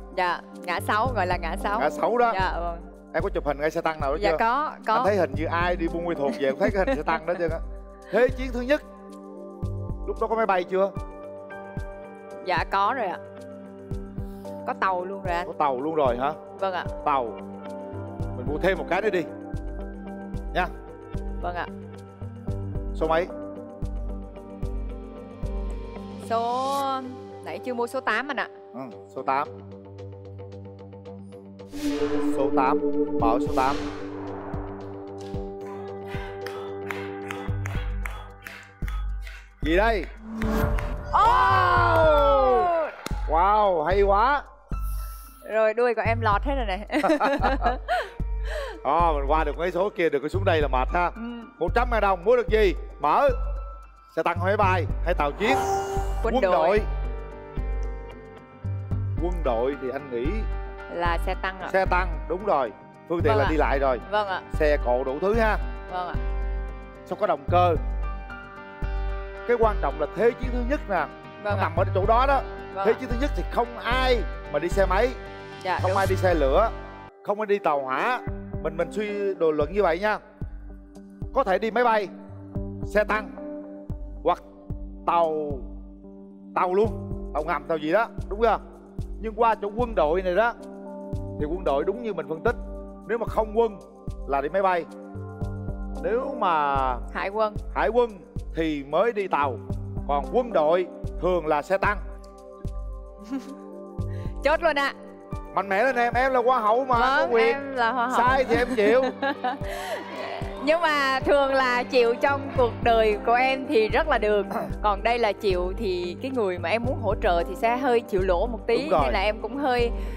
Dạ ngã sáu gọi là ngã sáu. Ngã sáu đó. Dạ vâng. Em có chụp hình ngay xe tăng nào đó dạ chưa? có anh có thấy hình như ai đi buôn mê thuộc về cũng thấy cái hình xe tăng đó chưa? Thế chiến thứ nhất. Lúc đó có máy bay chưa? Dạ có rồi ạ. Có tàu luôn rồi anh. Có tàu luôn rồi hả? Vâng ạ. Tàu. Mình mua thêm một cái nữa đi. Nha. Vâng ạ. Số mấy số nãy chưa mua số 8 anh ạ. Ừ, số 8 số 8 mở số 8 gì đây? Oh! wow! Hay quá. Rồi đuôi của em lọt hết rồi này. Ờ, mình qua được mấy số kia được cái xuống đây là mệt ha. Ừ, 100 ngàn đồng mua được gì? Mở. Xe tăng máy bay hay tàu chiến quân, đội, quân đội thì anh nghĩ là xe tăng ạ. Xe tăng đúng rồi. Phương tiện Vâng là ạ. đi lại rồi. Vâng ạ. Xe cộ đủ thứ ha. Vâng ạ. Xong có động cơ? Cái quan trọng là thế chiến thứ nhất nè. Vâng nằm ở chỗ đó đó. Vâng thế chiến thứ nhất thì không ai mà đi xe máy. Dạ không đúng. ai đi xe lửa. Không ai đi tàu hỏa. Mình mình suy đồ luận như vậy nha. Có thể đi máy bay xe tăng hoặc tàu tàu luôn. Tàu ngầm tàu gì đó đúng không nhưng qua chỗ quân đội này đó thì quân đội đúng như mình phân tích. Nếu mà không quân là đi máy bay. Nếu mà hải quân. Hải quân thì mới đi tàu. Còn quân đội thường là xe tăng. Chốt luôn ạ. Mạnh mẽ lên em em là hoa hậu mà có vâng quyền. em là hoa hậu. Sai thì em chịu nhưng mà thường là chịu trong cuộc đời của em thì rất là được. Còn đây là chịu thì cái người mà em muốn hỗ trợ thì sẽ hơi chịu lỗ một tí nên là em cũng hơi